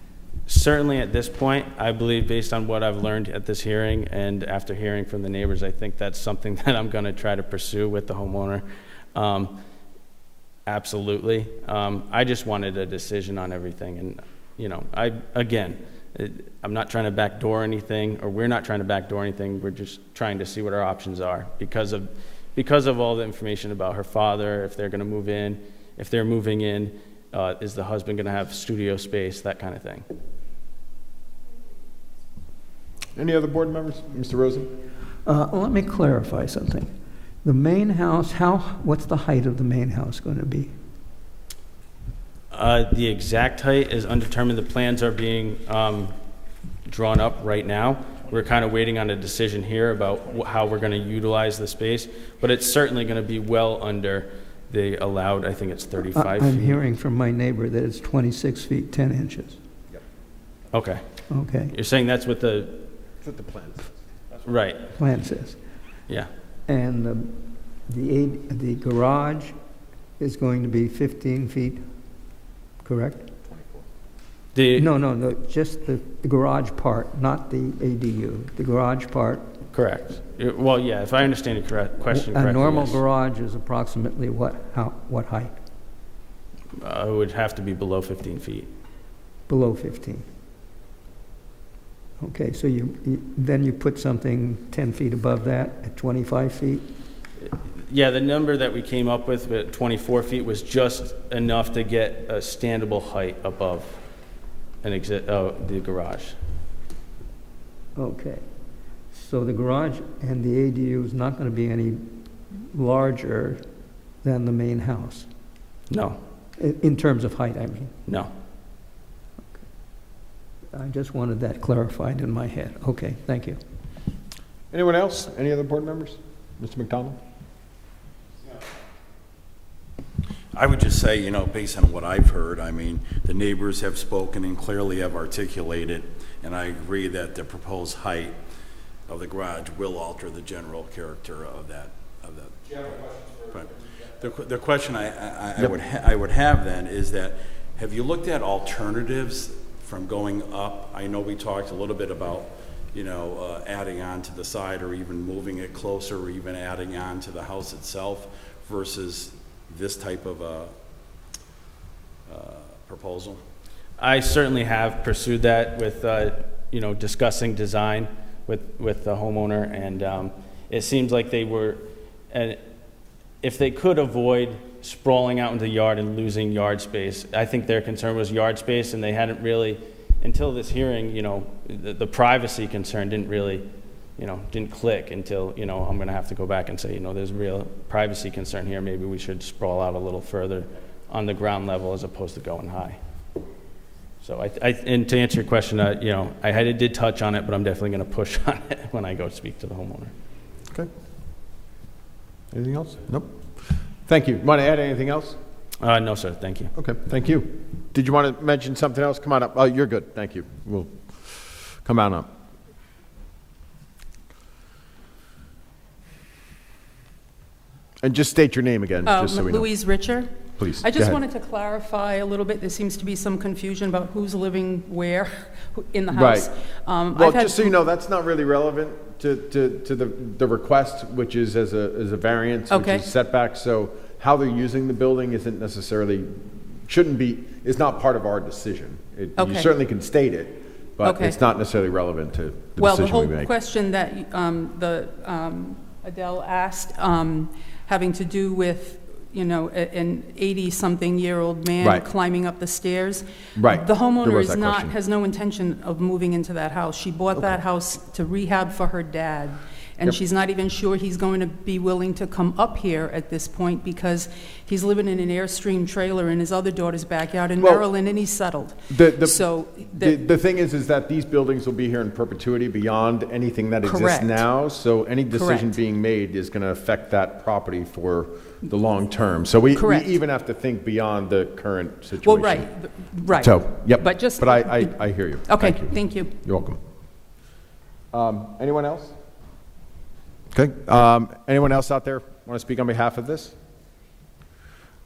Certainly at this point, I believe, based on what I've learned at this hearing and after hearing from the neighbors, I think that's something that I'm going to try to pursue with the homeowner. Um, Absolutely. Um, I just wanted a decision on everything, and, you know, I, again, it- I'm not trying to backdoor anything, or we're not trying to backdoor anything, we're just trying to see what our options are because of, because of all the information about her father, if they're going to move in, if they're moving in, uh, is the husband going to have studio space, that kind of thing. Any other board members? Mr. Rosen? Uh, Let me clarify something. The main house, how, what's the height of the main house going to be? Uh, The exact height is undetermined. The plans are being um, drawn up right now. We're kind of waiting on a decision here about wh- how we're going to utilize the space, but it's certainly going to be well under the allowed, I think it's I- 35 Uh, I'm feet. hearing from my neighbor that it's 26 feet, 10 inches. Okay. Okay, You're saying that's what the, That's what the plan right, plan says. yeah. And the- the, eight- the garage is going to be 15 feet, correct? The, No, no, no, just the the garage part, not the ADU. The garage part. correct. Uh, Well, yeah, if I understand your correct- question correctly. A normal yes. garage is approximately what, how, what height? Uh, It would have to be below 15 feet. Below 15. Okay, so you, you- then you put something 10 feet above that at 25 feet? Yeah, the number that we came up with, but 24 feet, was just enough to get a standable height above an exi, uh, the garage. Okay. So the garage and the ADU is not going to be any larger than the main house, No, i- in terms of height, I mean. no. I just wanted that clarified in my head. Okay, thank you. Anyone else? Any other board members? Mr. McDonald? I would just say, you know, based on what I've heard, I mean, the neighbors have spoken and clearly have articulated, and I agree that the proposed height of the garage will alter the general character of that, of that. Do you have a question The, que- the question I, I, I would, ha- I would have then is that, have you looked at alternatives from going up? I know we talked a little bit about, you know, uh, adding on to the side or even moving it closer or even adding on to the house itself versus this type of a proposal? I certainly have pursued that with, uh, you know, discussing design with, with the homeowner, and um, it seems like they were, and if they could avoid sprawling out into the yard and losing yard space, I think their concern was yard space, and they hadn't really, until this hearing, you know, the, the privacy concern didn't really, you know, didn't click until, you know, I'm going to have to go back and say, you know, there's real privacy concern here, maybe we should sprawl out a little further on the ground level as opposed to going high. So I, I, and to answer your question, uh, you know, I had, I did touch on it, but I'm definitely going to push on it when I go speak to the homeowner. Okay. Anything else? Nope. Thank you. Want to add anything else? Uh, no, sir, thank you. Okay, thank you. Did you want to mention something else? Come on up. Oh, you're good. Thank you. We'll come on up. And just state your name again, Uh, just so we know. Louise Richer. Please, I go just ahead. wanted to clarify a little bit, there seems to be some confusion about who's living where who- in the Right. house. Um, Well, I've had- just so you know, that's not really relevant to, to, to the, the request, which is as a, as a variance, which Okay. is setback. So how they're using the building isn't necessarily, shouldn't be, is not part of our decision. It- You Okay. certainly can state it, but Okay. it's not necessarily relevant to the Well, the decision we whole make. question that um, the um, Adele asked, um, having to do with, you know, a- an 80-something-year-old man Right. climbing up the stairs. Right. The There homeowner was is that not, question. has no intention of moving into that house. She bought that house to rehab for her dad, and Yep. she's not even sure he's going to be willing to come up here at this point because he's living in an Airstream trailer in his other daughter's backyard in Well, Maryland, and he's settled. The, the, So the, that- the thing is, is that these buildings will be here in perpetuity beyond anything that exists Correct. now. So any decision Correct. being made is going to affect that property for the long term. So we, we Correct. even have to think beyond the current situation. Well, right, b- right. So, yep. But just. But I, I, I hear you. Okay, Thank you. thank you. You're welcome. Um, anyone else? Okay. Um, anyone else out there want to speak on behalf of this?